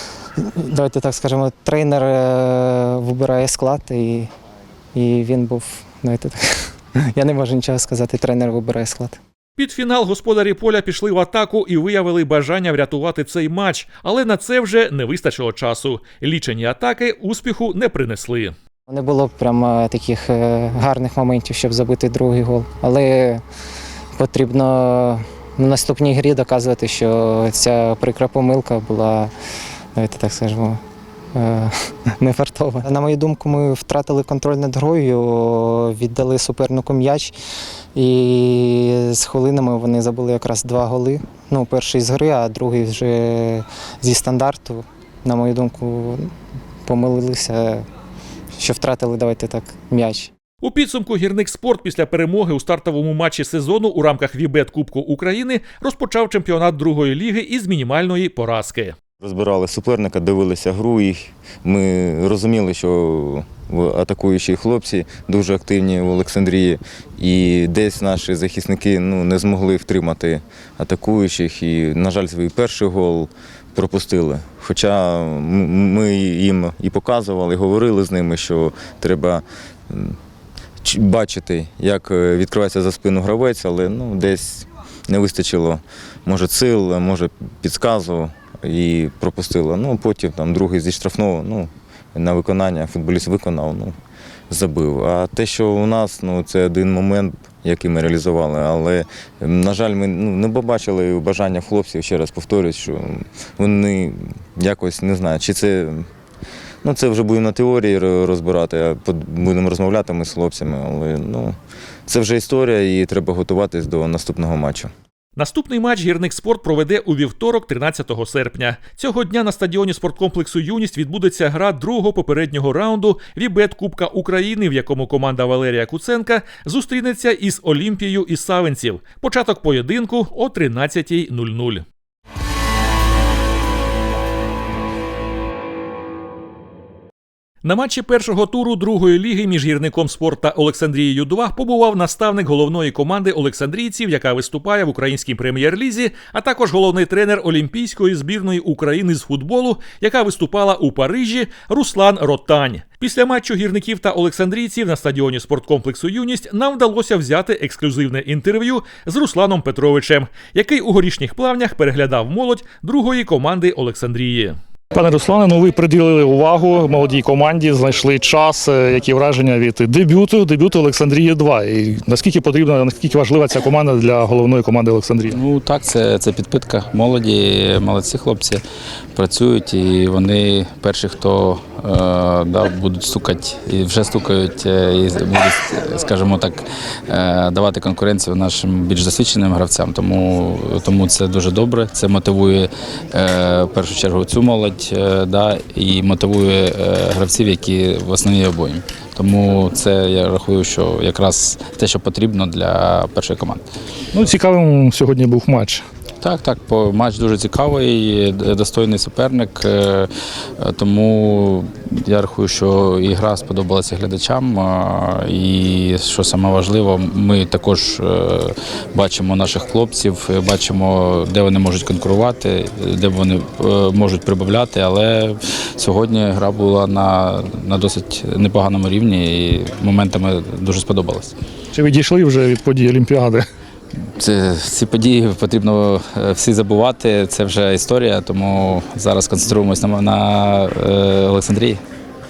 давайте так скажемо, тренер вибирає склад і, і він був, так. Я не можу нічого сказати, тренер вибирає склад. Під фінал господарі поля пішли в атаку і виявили бажання врятувати цей матч, але на це вже не вистачило часу. Лічені атаки успіху не принесли. Не було прямо таких е, гарних моментів, щоб забити другий гол. Але потрібно на наступній грі доказувати, що ця прикра помилка була, давайте так скажемо, е, не фартова. На мою думку, ми втратили контроль над грою, віддали супернику м'яч. І з хвилинами вони забули якраз два голи. Ну, перший з гри, а другий вже зі стандарту. На мою думку, помилилися що втратили, давайте так, м'яч. У підсумку гірник спорт після перемоги у стартовому матчі сезону у рамках Вібет Кубку України розпочав чемпіонат другої ліги із мінімальної поразки. Розбирали суперника, дивилися гру, і ми розуміли, що атакуючі хлопці дуже активні в Олександрії, і десь наші захисники ну, не змогли втримати атакуючих. І, на жаль, свій перший гол пропустили. Хоча ми їм і показували, і говорили з ними, що треба бачити, як е, відкривається за спину гравець, але ну, десь не вистачило, може, сил, може, підсказу і пропустила. Ну, потім там другий зі штрафного, ну, на виконання футболіст виконав, ну, забив. А те, що у нас, ну, це один момент, який ми реалізували. Але, на жаль, ми ну, не побачили бажання хлопців, ще раз повторюсь, що вони якось не знаю, чи це. Ну, це вже будемо на теорії розбирати, а будемо розмовляти ми з хлопцями, але ну, це вже історія і треба готуватись до наступного матчу. Наступний матч гірник спорт проведе у вівторок, 13 серпня. Цього дня на стадіоні спорткомплексу Юність відбудеться гра другого попереднього раунду Вібет Кубка України, в якому команда Валерія Куценка зустрінеться із Олімпією із Савенців. Початок поєдинку о 13.00. На матчі першого туру другої ліги між гірником спорт та Олександрією 2 побував наставник головної команди Олександрійців, яка виступає в українській прем'єр-лізі, а також головний тренер Олімпійської збірної України з футболу, яка виступала у Парижі, Руслан Ротань. Після матчу гірників та олександрійців на стадіоні спорткомплексу Юність нам вдалося взяти ексклюзивне інтерв'ю з Русланом Петровичем, який у горішніх плавнях переглядав молодь другої команди Олександрії. Пане Руслане, ну ви приділили увагу молодій команді, знайшли час. Е, Які враження від дебюту, дебюту Олександрії 2. І наскільки потрібна, наскільки важлива ця команда для головної команди Олександрії? Ну так, це, це підпитка. Молоді, молодці хлопці працюють і вони перші, хто е, да, будуть стукати і вже стукають, е, і будуть, скажімо так, е, давати конкуренцію нашим більш досвідченим гравцям. Тому, тому це дуже добре. Це мотивує е, в першу чергу цю молодь е, да, і мотивує е, гравців, які в основній обоймі. Тому це я рахую, що якраз те, що потрібно для першої команди. Ну, цікавим сьогодні був матч. Так, так, матч дуже цікавий, достойний суперник. е, Тому я рахую, що і гра сподобалася глядачам. І що саме важливо, ми також е, бачимо наших хлопців, е, бачимо, де вони можуть конкурувати, де вони можуть прибавляти. Але сьогодні гра була на, на досить непоганому рівні і моментами дуже сподобалась. Чи відійшли вже від подій Олімпіади? Це ці події потрібно е, всі забувати. Це вже історія, тому зараз концентруємось на, на е, Олександрії.